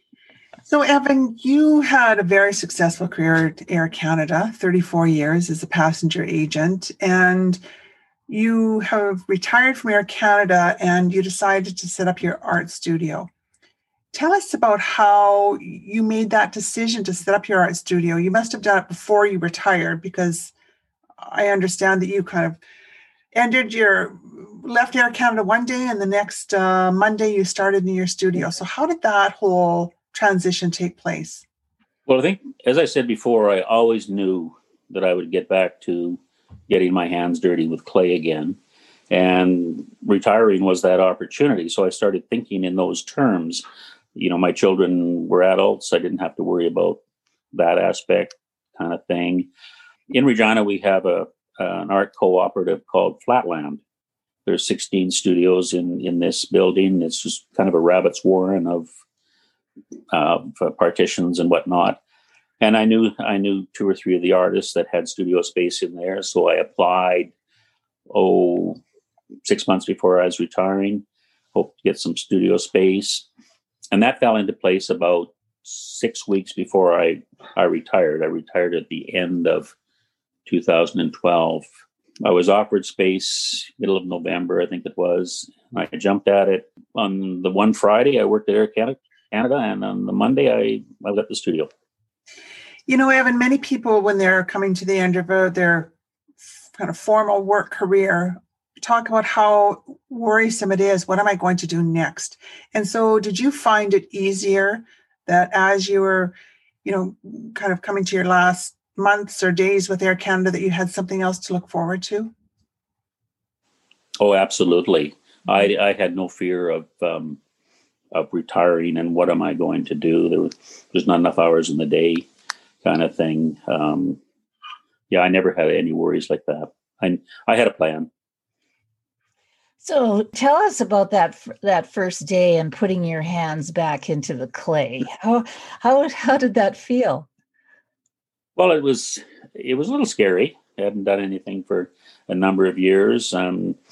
So, Evan, you had a very successful career at Air Canada, 34 years as a passenger agent, and you have retired from Air Canada and you decided to set up your art studio. Tell us about how you made that decision to set up your art studio. You must have done it before you retired because I understand that you kind of ended your left Air Canada one day and the next uh, Monday you started in your studio. So, how did that whole transition take place? Well, I think, as I said before, I always knew that I would get back to getting my hands dirty with clay again. And retiring was that opportunity. So I started thinking in those terms. You know, my children were adults. I didn't have to worry about that aspect kind of thing. In Regina, we have a an art cooperative called Flatland. There's 16 studios in in this building. It's just kind of a rabbit's warren of uh, partitions and whatnot. And I knew I knew two or three of the artists that had studio space in there, so I applied. Oh, six months before I was retiring, hoped to get some studio space, and that fell into place about six weeks before I I retired. I retired at the end of 2012. I was offered space middle of November, I think it was. I jumped at it on the one Friday. I worked at Air Canada, and on the Monday I, I left the studio. You know, Evan, many people when they're coming to the end of a, their kind of formal work career talk about how worrisome it is. What am I going to do next? And so, did you find it easier that as you were, you know, kind of coming to your last months or days with Air Canada, that you had something else to look forward to? Oh, absolutely. I, I had no fear of um, of retiring and what am I going to do? There was there's not enough hours in the day kind of thing. Um, yeah, I never had any worries like that. I I had a plan. So tell us about that that first day and putting your hands back into the clay. How how how did that feel? Well, it was it was a little scary. I hadn't done anything for a number of years, um,